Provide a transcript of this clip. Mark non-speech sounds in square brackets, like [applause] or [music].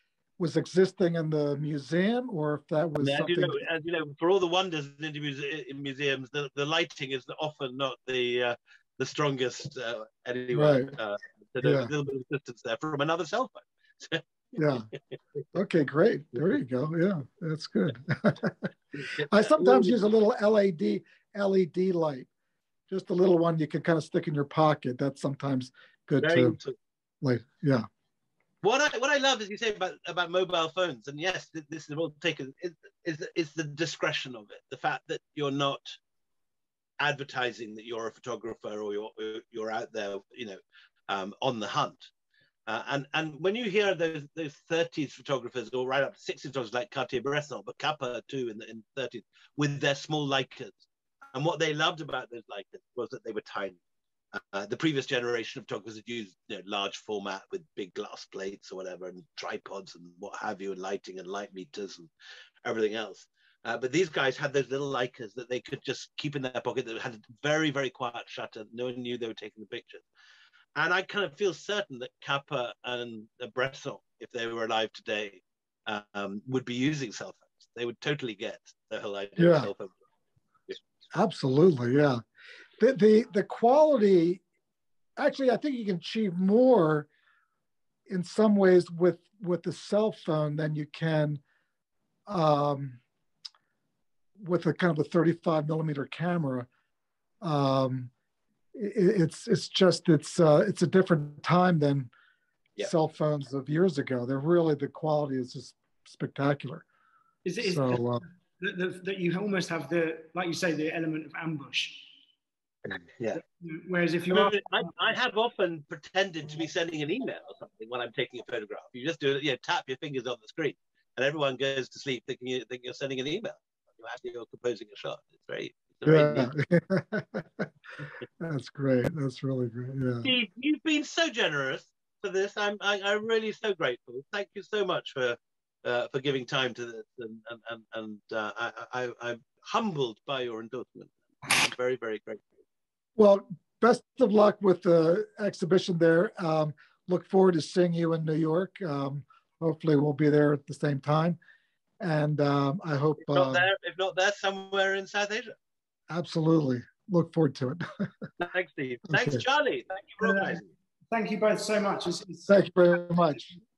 was existing in the museum or if that was something. You, know, as you know, for all the wonders in, in museums, the, the lighting is often not the uh, the strongest uh, anyway. Right. Uh, so there's yeah. a little bit of distance there from another cell phone. [laughs] yeah. Okay, great. There you go. Yeah, that's good. [laughs] I sometimes use a little LED LED light, just a little one you can kind of stick in your pocket. That's sometimes good too. Like, yeah. What I what I love is you say about about mobile phones, and yes, this is all taken is, is is the discretion of it, the fact that you're not advertising that you're a photographer or you're you're out there, you know, um, on the hunt. Uh, and and when you hear those those 30s photographers or right up to 60s photographers like Cartier-Bresson, but Capa too in the in 30s with their small Leicas, and what they loved about those Leicas was that they were tiny. Uh, the previous generation of photographers had used you know, large format with big glass plates or whatever, and tripods and what have you, and lighting and light meters and everything else. Uh, but these guys had those little Leicas that they could just keep in their pocket that had a very, very quiet shutter. No one knew they were taking the pictures. And I kind of feel certain that Capa and Bresson, if they were alive today, um, would be using cell phones. They would totally get the whole idea yeah. of cell phones. Yeah. Absolutely, yeah. The, the the quality, actually, I think you can achieve more in some ways with with the cell phone than you can um, with a kind of a 35 millimeter camera. Um, it's it's just it's uh, it's a different time than yep. cell phones of years ago. They're really the quality is just spectacular. Is it so, uh, that, that you almost have the like you say the element of ambush? Yeah. Whereas if you I, are, I, I, have often pretended to be sending an email or something when I'm taking a photograph. You just do it, you know, tap your fingers on the screen, and everyone goes to sleep thinking, you, thinking you're sending an email. You're actually you're composing a shot. It's very yeah. [laughs] That's great. That's really great. Yeah. Steve, you've been so generous for this. I'm I, am i am really so grateful. Thank you so much for uh, for giving time to this, and and and, and uh, I, I I'm humbled by your endorsement. I'm very very grateful. Well, best of luck with the exhibition there. Um, look forward to seeing you in New York. Um, hopefully, we'll be there at the same time. And um, I hope. If not, uh, there, if not there, somewhere in South Asia. Absolutely. Look forward to it. [laughs] Thanks, Steve. Thanks, Charlie. Thank you for organizing. thank you both so much. It's, it's, Thank you very much.